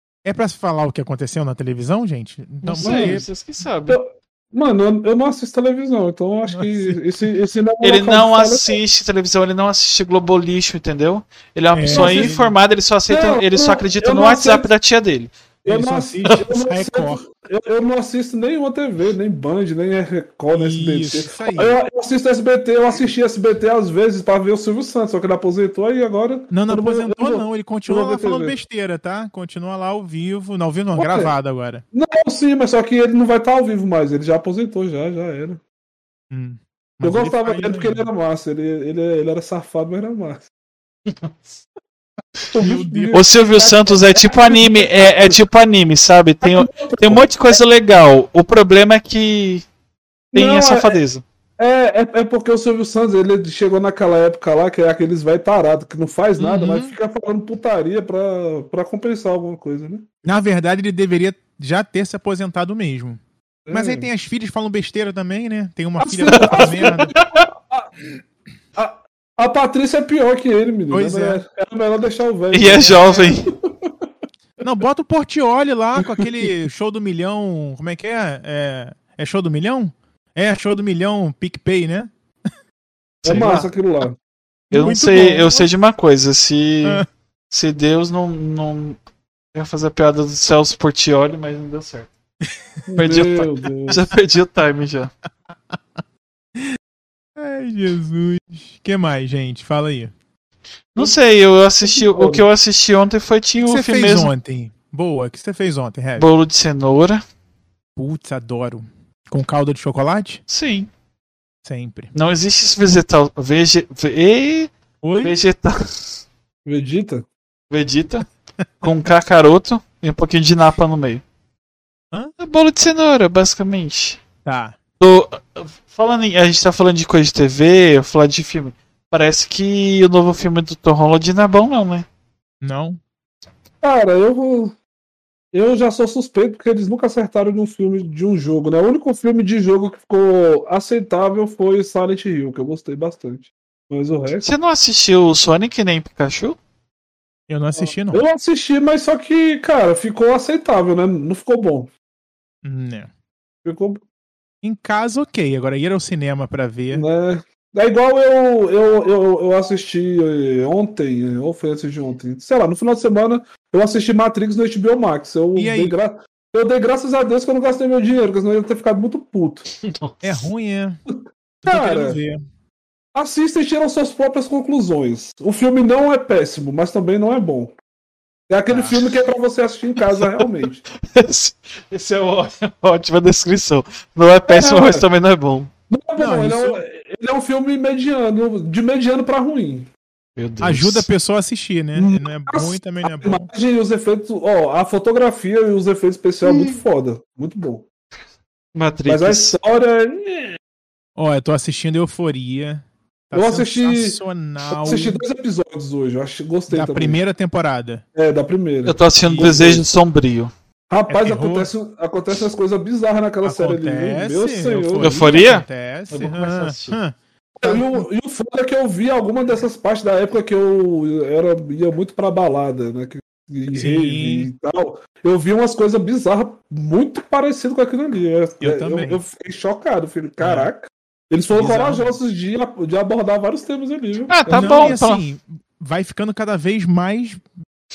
É pra se falar o que aconteceu na televisão, gente? Então, Não peraí. sei, vocês que sabem. Mano, eu- eu não assisto televisão, então eu acho que esse, esse não é um Ele local não de fala- assiste televisão, ele não assiste Globolixo, entendeu? Ele é uma É. pessoa Não, informada, ele só aceita, não, ele só não, acredita eu no não WhatsApp aceito. da tia dele. Eu Ele não só assi- assiste eu não assisto- Record. Eu, eu não assisto nenhuma TV, nem Band, nem Record, nem Isso, SBT. isso aí. Eu, eu assisto SBT, eu assisti SBT às vezes pra ver o Silvio Santos, só que ele aposentou e agora. Não, não eu vou- aposentou, eu vou- não. Ele continua eu vou lá ver falando TV. besteira, tá? Continua lá ao vivo. Não, ao vivo não, Ok. gravado agora. Não, sim, mas só que ele não vai estar ao vivo mais, ele já aposentou, já, já era. Hum. eu Mas ele gostava faz dele porque ele ainda. era massa, ele, ele, ele era safado, mas era massa. Meu Deus. O Silvio Santos é tipo anime, é, é tipo anime, sabe? Tem, tem um monte de coisa legal. O problema é que tem Não, a safadeza. É, é, é porque o Silvio Santos ele chegou naquela época lá que é aqueles vai tarado que não faz nada, Uhum. mas fica falando putaria pra, pra compensar alguma coisa, né? Na verdade, ele deveria já ter se aposentado mesmo. Mas aí É. tem as filhas que falam besteira também, né? Tem uma As filha que fala merda. A Patrícia é pior que ele, menino. Pois é. Era- Era melhor deixar o velho. E é jovem. Não, bota o Portioli lá com aquele show do milhão. Como é que é? É, é show do milhão? É, show do milhão, PicPay, né? É sei massa aquilo lá. Eu não Muito sei, bom. eu sei de uma coisa, se Ah. se Deus não não eu ia fazer a piada do Celso Portioli, mas não deu certo. Perdi o Meu Deus. Já perdi o time já. Ai, Jesus. O que mais, gente? Fala aí. Não sei, eu assisti, o que eu assisti ontem foi Tim O que você Wolf fez mesmo. ontem? Boa, o que você fez ontem, Heavy? Bolo de cenoura. Putz, adoro. Com calda de chocolate? Sim. Sempre. Não existe esse vegetal vege, ve, Oi? vegetal Vegeta? vegeta com cacaroto e um pouquinho de napa no meio. Hã? É bolo de cenoura, basicamente. Tá. Tô- falando em- a gente tá falando de coisa de TV, falar de filme. Parece que o novo filme do Tom Holland não é bom, não, né? Não? Cara, eu vou. Eu já sou suspeito porque eles nunca acertaram num filme de um jogo, né? O único filme de jogo que ficou aceitável foi Silent Hill, que eu gostei bastante. Mas o resto. Você não assistiu o Sonic nem Pikachu? Eu não assisti, não. Eu assisti, mas só que, cara, ficou aceitável, né? Não ficou bom. Né. Ficou Em casa, ok. Agora, ir ao cinema pra ver. Né? É igual eu, eu, eu, eu assisti eh, ontem, eh, ou foi antes de ontem, sei lá, no final de semana eu assisti Matrix no HBO Max. Eu, E aí? dei, gra... eu dei graças a Deus que eu não gastei meu dinheiro, porque senão eu ia ter ficado muito puto. É ruim, é. Eu tô Cara. querendo ver. Assista e tiram suas próprias conclusões. O filme não é péssimo, mas também não é bom. É aquele Ah. filme que é pra você assistir em casa, realmente. Esse, esse é uma ótima descrição. Não é péssimo, Não. mas também não é bom. Não é bom, Não, ele, é um, isso- ele é um filme mediano, de mediano pra ruim. Meu Deus. Ajuda a pessoa a assistir, né? Nossa. Não é bom e também não é A bom. imagem e os efeitos, ó, a fotografia e os efeitos especiais é muito foda, muito bom. Matrix. Mas a é história. é Ó, eu tô assistindo Euforia. Tá Eu assisti- Eu sensacional assisti dois episódios hoje, eu acho, gostei da também. primeira temporada. É, da primeira. Eu tô assistindo Desejo Sombrio. Rapaz, É terror? acontece, acontece umas coisas bizarras naquela série ali. viu? Acontece. Meu senhor. Euforia? Acontece. Eu vou começar a assistir. Hã, hã. E o, e o foda é que eu vi alguma dessas partes da época que eu era, ia muito pra balada, né? Que, e Sim. rave e tal. Eu vi umas coisas bizarras muito parecidas com aquilo ali. É, Eu é, também. É. Eu, fiquei chocado, filho. Caraca. Eles foram Bizarro. corajosos de, de abordar vários temas ali, viu? Ah, tá Não, bom, e então. assim, vai ficando cada vez mais